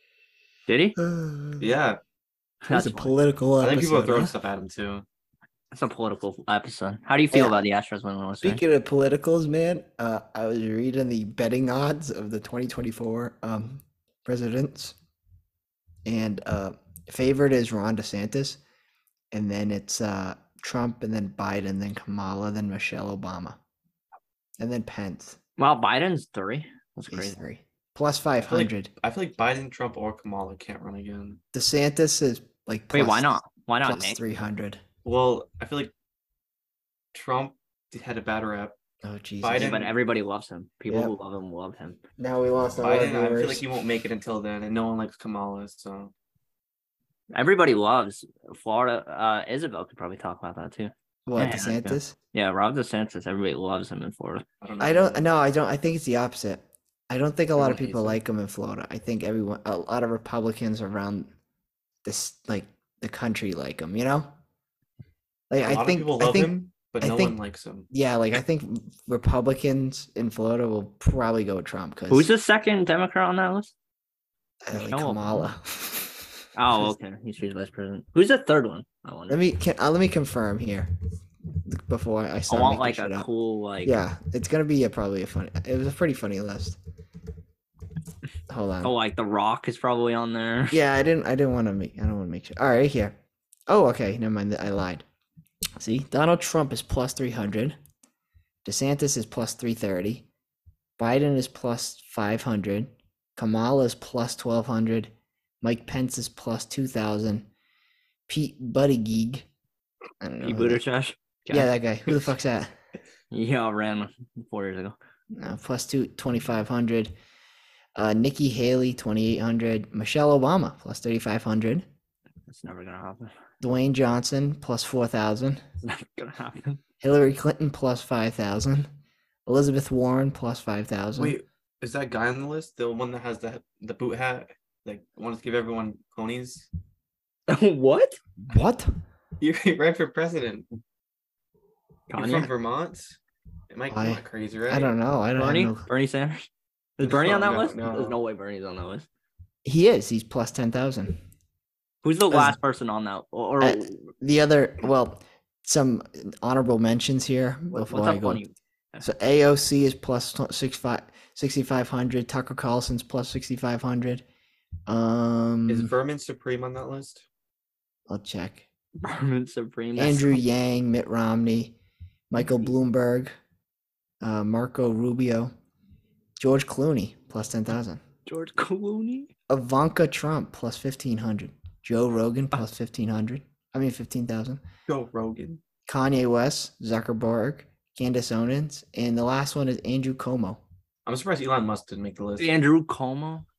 Did he? Yeah, That's That's a fine. political I think people are episode. throwing huh? stuff at him too. That's a political episode. How do you feel Yeah. about the Astros winning the World Series? Speaking of politicals, man, uh, I was reading the betting odds of the 2024 um, presidents, and uh, favored is Ron DeSantis, and then it's uh, Trump, and then Biden, then Kamala, then Michelle Obama, and then Pence. Wow, Biden's three. That's He's crazy. three plus 500. I feel like Biden, Trump, or Kamala can't run again. DeSantis is like Wait, why plus- not? Why not? plus Nick? 300. Well, I feel like Trump had a bad rap. Oh Jesus! Biden- But everybody loves him. People Yep. who love him love him. Now we lost all Biden, our I feel like viewers. he won't make it until then, and no one likes Kamala. So Everybody loves Florida. Uh, Isabel could probably talk about that too. What Yeah, yeah. DeSantis? Yeah, Rob DeSantis. Everybody loves him in Florida. I don't know. I don't. No, I don't. I think it's the opposite. I don't think a lot Everyone of hates people him. like him in Florida. I think everyone, a lot of Republicans around this, like the country, like him. You know, like A I lot of think. people I love think. him, but I no one think- likes him. Yeah, like I think Republicans in Florida will probably go with Trump because Who's the second Democrat on that list? like Michelle Obama? Kamala. Oh, okay. He's the vice president. Who's the third one? I Let wonder. me can uh, let me confirm here before I I start want making like shit a up. cool like. Yeah, it's gonna be a, probably a funny. It was a pretty funny list. Hold on. Oh, like The Rock is probably on there. Yeah, I didn't. I didn't want to make. I don't want to make sure. All right, here. Oh, okay. Never mind. I lied. See, Donald Trump is plus three hundred. DeSantis is plus three thirty. Biden is plus five hundred. Kamala is plus twelve hundred. Mike Pence is plus two thousand. Pete Buttigieg. I don't know. Pete who that- Buttigieg. Yeah, that guy. Who the fuck's that? Yeah, ran four years ago. Uh, plus two twenty five hundred. Uh, Nikki Haley twenty eight hundred. Michelle Obama plus thirty five hundred. That's never gonna happen. Dwayne Johnson plus 4,000, It's not gonna happen. Hillary Clinton plus 5,000, Elizabeth Warren plus 5,000. Wait, is that guy on the list? The one that has the the boot hat, like wants to give everyone ponies. what? what? You ran for president. You're from Kanye? Vermont. Am I Why? am I crazy, right? I don't know. I don't I have Bernie? no cl- Bernie Sanders? Is Bernie on No, that no, list? no. There's no way Bernie's on that list. He is. He's plus 10,000. Who's the As- last person on that? Or, or Uh, The other, well, some honorable mentions here what- before what's I up, go. Bunny? So AOC is plus tw- six fi- 6,500. Tucker Carlson's plus 6,500. Um, Is Vermin Supreme on that list? I'll check. Berman Supreme. that's- Andrew Yang, Mitt Romney, Michael Mm-hmm. Bloomberg, uh, Marco Rubio, George Clooney plus ten thousand, George Clooney. Ivanka Trump plus fifteen hundred, Joe Rogan Ah. plus fifteen hundred. I mean fifteen thousand. Joe Rogan. Kanye West, Zuckerberg, Candace Owens, and the last one is Andrew Como. I'm surprised Elon Musk didn't make the list. Andrew Como.